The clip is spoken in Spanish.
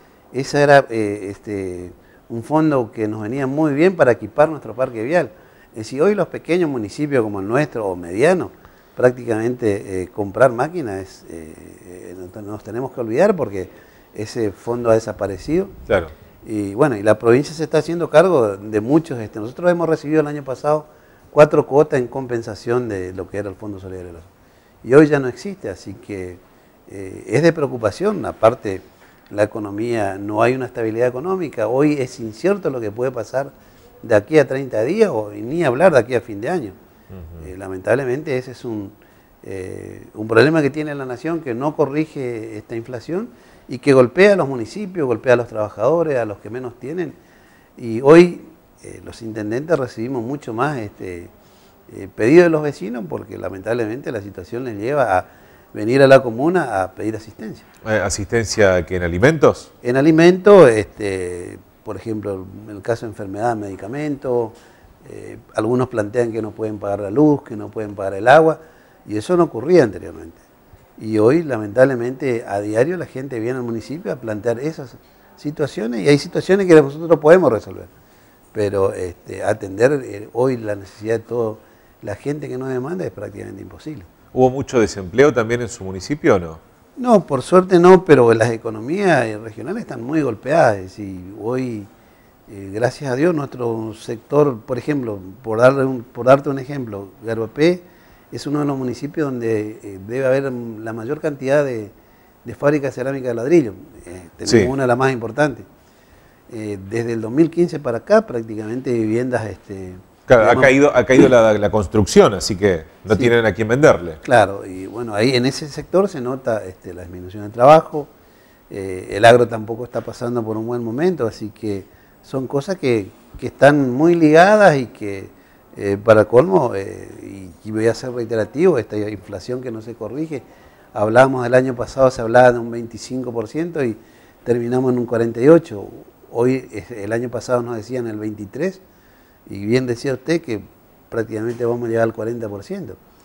Ese era este, un fondo que nos venía muy bien para equipar nuestro parque vial. Es decir, hoy los pequeños municipios como el nuestro o medianos, prácticamente eh, comprar máquinas eh, eh, nos tenemos que olvidar porque ese fondo ha desaparecido. Claro. Y bueno, y la provincia se está haciendo cargo de muchos. Este, nosotros hemos recibido el año pasado cuatro cuotas en compensación de lo que era el Fondo Solidario. Y hoy ya no existe, así que es de preocupación. Aparte, la economía, no hay una estabilidad económica. Hoy es incierto lo que puede pasar de aquí a 30 días o ni hablar de aquí a fin de año. Eh, lamentablemente ese es un, eh, un problema que tiene la nación que no corrige esta inflación y que golpea a los municipios, golpea a los trabajadores, a los que menos tienen. Y hoy eh, los intendentes recibimos mucho más este, pedido de los vecinos porque lamentablemente la situación les lleva a venir a la comuna a pedir asistencia. ¿Asistencia que en alimentos? En alimentos, este, por ejemplo, en el caso de enfermedad, medicamentos, eh, algunos plantean que no pueden pagar la luz, que no pueden pagar el agua, y eso no ocurría anteriormente. Y hoy, lamentablemente, a diario la gente viene al municipio a plantear esas situaciones, y hay situaciones que nosotros podemos resolver. Pero este, atender eh, hoy la necesidad de toda la gente que nos demanda es prácticamente imposible. ¿Hubo mucho desempleo también en su municipio o no? No, por suerte no, pero las economías regionales están muy golpeadas. Y hoy eh, gracias a Dios, nuestro sector, por ejemplo, por, darle un, por darte un ejemplo, Garuapé es uno de los municipios donde eh, debe haber la mayor cantidad de, fábricas de cerámica de ladrillo. Eh, tenemos una de las más importantes. desde el 2015 para acá, prácticamente viviendas este, ha caído, ha caído la, construcción, así que no tienen a quién venderle. Claro, y bueno, ahí en ese sector se nota este, la disminución del trabajo, eh, el agro tampoco está pasando por un buen momento, así que son cosas que, están muy ligadas y que eh, para colmo, eh, y, voy a ser reiterativo, esta inflación que no se corrige, hablábamos del año pasado, se hablaba de un 25% y terminamos en un 48%, hoy el año pasado nos decían el 23%, y bien decía usted que prácticamente vamos a llegar al 40%.